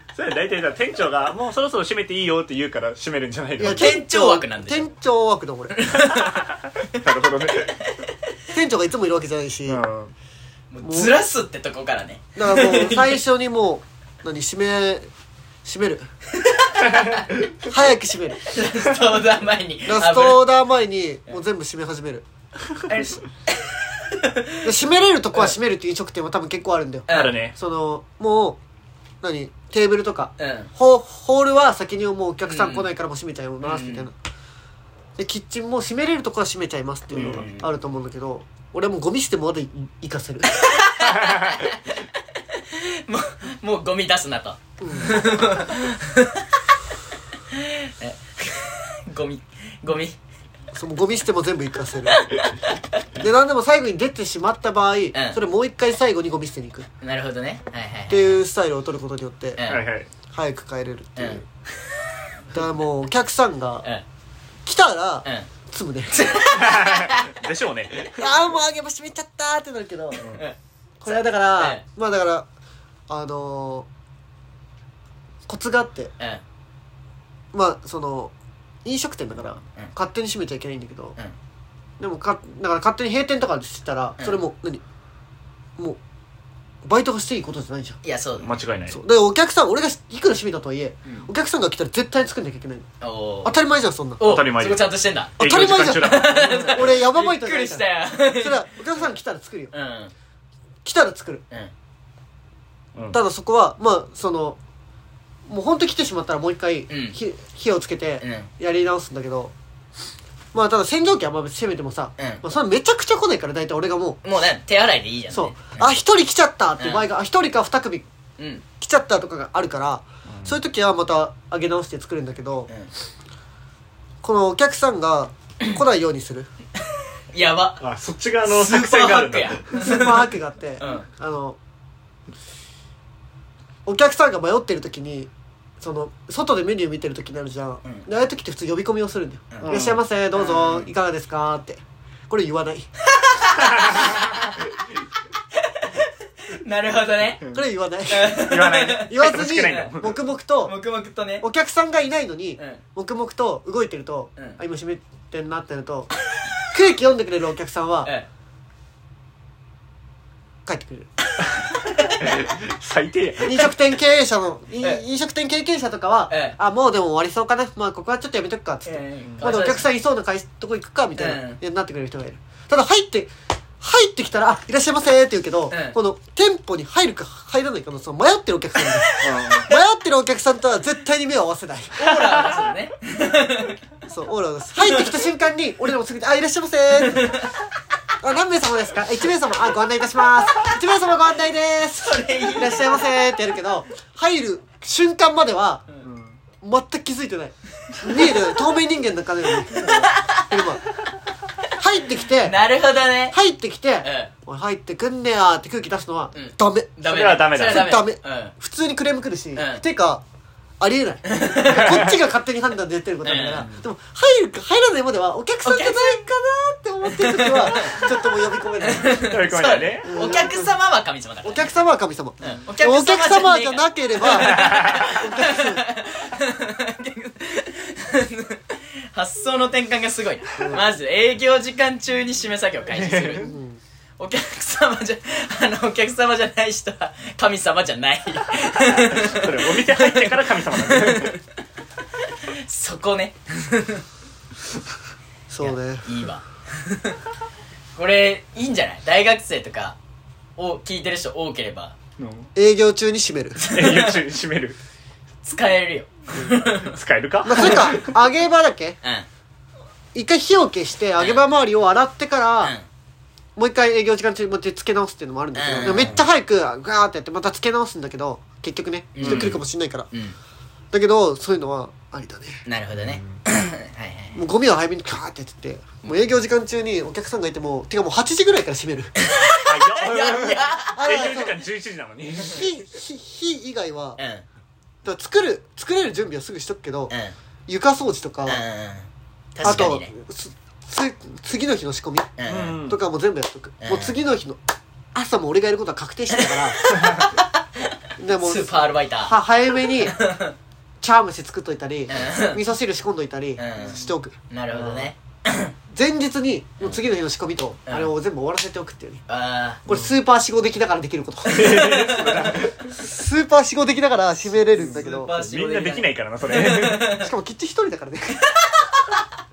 それは大体さ、店長がもうそろそろ閉めていいよって言うから閉めるんじゃないのいや店長枠なんでしょ店長枠だ俺なるほどね。店長がいつもいるわけじゃないし、うだかん。もうずらすってとこからねらもう 最初にもう何閉め閉める早く閉めるラストオーダー前にラストオーダー前にもう全部閉め始める油しで閉めれるとこは閉めるっていう飲食店は多分結構あるんだよあるね。そのもう何テーブルとか、うんホホールは先にもうお客さん来ないからもう閉めちゃいますみたいな、うでキッチンも閉めれるとこは閉めちゃいますっていうのがあると思うんだけど、俺はもうゴミ捨てもまだい行かせるもうもうゴミ出すなと、えゴミゴミそのゴミ捨ても全部行かせる で何でも最後に出てしまった場合、それもう一回最後にゴミ捨てに行くっなるほどねはいはいていうスタイルを取ることによって、うんはいはい。早く帰れるっていう、うんだからもうお客さんうんが来たらうん積むねでしょうね。 ああもうあげ場閉めちゃったーってなるけどうんこれはだから、ええまあだからあのーコツがあってうんまあその飲食店だから、勝手に閉めちゃいけないんだけど、うんでもかだから勝手に閉店とかしたら、うんそれも何もうバイトがしていいことじゃないじゃんいやそうだ、間違いない。そうでお客さん俺がいくら閉めたとはいえ、うんお客さんが来たら絶対に作んなきゃいけないのお当たり前じゃんそんなお当たり前そでこすちゃんとしてんだ当たり前じゃん営業時間中だ 俺ヤババイびトっじゃくないりかしらたよそれはお客さん来たら作るようん来たら作るうんうんただそこはまあそのもう本当に来てしまったらもう一回、うん火火をつけてうんやり直すんだけど、まあただ洗浄機はまあ別に攻めてもさ、うんまあ、それめちゃくちゃ来ないから大体俺がももうね手洗いでいいじうゃんねそう、あ一人来ちゃったっていう場合があ一、人か二組うんうん来ちゃったとかがあるから、そういう時はまた上げ直して作るんだけど、このお客さんが来ないようにするやばあ、そっち側のス作ーパ戦ーがハあッるんクだ。やスーパーハックがあって、うんあのお客さんが迷ってる時にその外でメニュー見てる時になるじゃん、うんでああいう時って普通呼び込みをするんだよ「うんいらっしゃいませどうぞ、うんいかがですか?」ってこれ言わないなるほどねこれ言わない言わないね。言わずによろしくないんだ黙々と 黙々とねお客さんがいないのに、うん黙々と動いてると、うんあ今閉めてんなってなると 空気読んでくれるお客さんはうん帰ってくれる最低や。飲食店経営者 の、いええ飲食店経験者とかは、ええあもうでも終わりそうかなまあここはちょっとやめとくかっつって、まだお客さんいそうな会とこ行くかみたいな、うんいやなってくれる人がいるただ入って入ってきたら「あいらっしゃいませ」って言うけど、うんこの店舗に入るか入らないかのその迷ってるお客さん がいる迷ってるお客さんとは絶対に目を合わせないオーラそうねそうオーラです入ってきた瞬間に俺らもすぐにあいらっしゃいませ」あ何名様ですか1名様あご案内いたします1名様ご案内ですそれいいいらっしゃいませってやるけど入る瞬間までは全く気づいてない見えてない透明人間のかのように今入ってきて なるほどね入ってきてええ「おい入ってくんねや」って空気出すのはうんダメダメそれはダメだそれはダメうん普通にクレーム来るしええていうかあ りえないこっちが勝手に判断でやってることだからでも入るか入らないまではお客さんじゃないかなって思ってる時はちょっともう呼び込めない 飛び込めないね。お客様は神様だからお客様は神様、んお客お客様様じじゃゃねえから なければお客様発想の転換がすごいなまず営業時間中に締め作業開始するお客様じゃあのお客様じゃない人は神様じゃないそれ、お店入ってから神様なんだよ。そこねそうねいいわ これいいんじゃない大学生とかを聞いてる人多ければ営業中に閉める営業中に閉める。使え るよ使えるかまあそれか揚げ場だっけう一回火を消して揚げ場周りを洗ってから、んうんもう一回営業時間中にもう一回つけ直すっていうのもあるんだけど、うんでもめっちゃ早くガーってやってまたつけ直すんだけど結局ねうん人来るかもしんないから、うんだけどそういうのはありだねなるほどね はいはいもうゴミは早めにカーってやっててもう営業時間中にお客さんがいてもてかもう8時ぐらいから閉め る早っいやあ営そ業う時間11時なのに火火火以外はうんだから作る作れる準備はすぐしとくけど、うん床掃除とか、うんあ確かにとねすつ次の日の仕込みうんとかも全部やっとく、うんもう次の日の朝も俺がやることは確定してたから でもスーパーアルバイターは早めに茶蒸し作っといたりう味噌汁仕込んどいたりうんしておくなるほどね前日にもう次の日の仕込みとうんあれを全部終わらせておくっていうねあーこれスーパー死後的だからできることスーパー死後的だから締めれるんだけどスーパーみんなできないからなそれしかもキッチン一人だからね